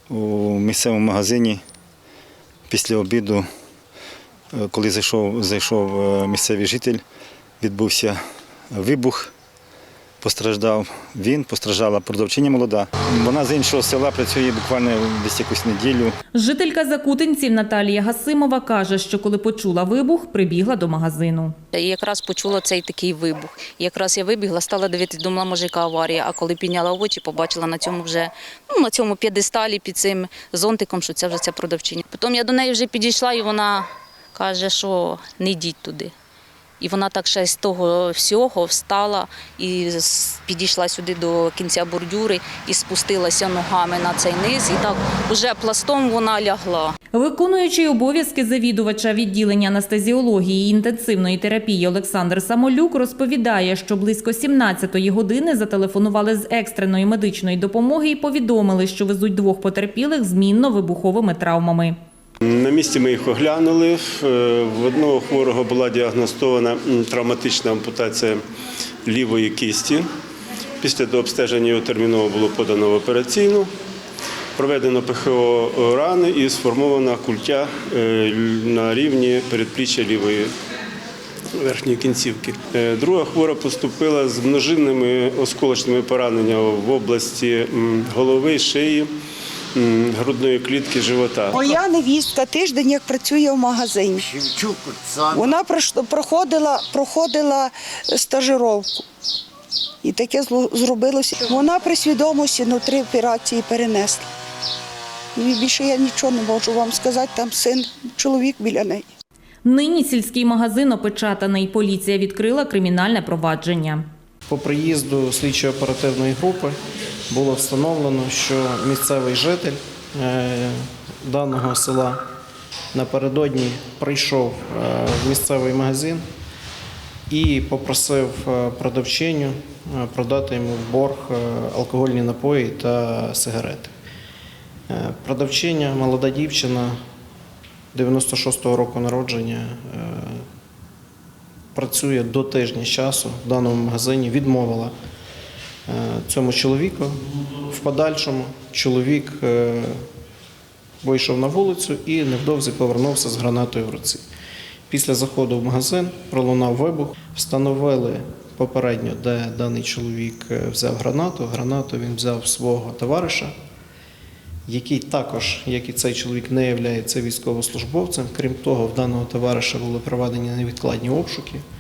у місцевому магазині після обіду, е, коли зайшов, зайшов е, місцевий житель, відбувся вибух. Постраждав він, постраждала продавчиня молода. Вона з іншого села працює буквально десь якусь неділю. Жителька Закутинців Наталія Гасимова каже, що коли почула вибух, прибігла до магазину. І якраз почула цей такий вибух. І якраз я вибігла, стала дивитися, думала, може, яка аварія. А коли підняла очі, побачила на цьому вже ну, на цьому п'єдесталі під цим зонтиком, що це вже ця продавчиня. Потім я до неї вже підійшла, і вона каже, що не йдіть туди. І вона так ще з того всього встала і підійшла сюди до кінця бордюри і спустилася ногами на цей низ. І так уже пластом вона лягла. Виконуючий обов'язки завідувача відділення анестезіології і інтенсивної терапії Олександр Самолюк розповідає, що близько 17-ї години зателефонували з екстреної медичної допомоги і повідомили, що везуть двох потерпілих з мінно-вибуховими травмами. На місці ми їх оглянули. Е, В одного хворого була діагностована травматична ампутація лівої кисті. Після дообстеження його терміново було подано в операційну. Проведено ПХО рани і сформована культя е, на рівні передпліччя лівої верхньої кінцівки. Е, Друга хвора поступила з множинними осколочними пораненнями в області голови, шиї, грудної клітки, живота. Моя невістка тиждень як працює в магазині. Вона проходила, проходила стажировку. І таке зло- зробилося. Вона при свідомості ну, три операції перенесла. І більше я нічого не можу вам сказати, там син, чоловік біля неї. Нині сільський магазин опечатаний. Поліція відкрила кримінальне провадження. По приїзду слідчої оперативної групи було встановлено, що місцевий житель е, даного села напередодні прийшов е, в місцевий магазин і попросив е, продавчиню продати йому в борг алкогольні напої та сигарети. Продавчиня, молода дівчина 96-го року народження, працює до тижня часу в даному магазині, відмовила цьому чоловіку. В подальшому чоловік е, вийшов на вулицю і невдовзі повернувся з гранатою в руці. Після заходу в магазин пролунав вибух, встановили попередньо, де даний чоловік е, взяв гранату. Гранату він взяв свого товариша, який також, як і цей чоловік, не є військовослужбовцем. Крім того, в даного товариша були проведені невідкладні обшуки.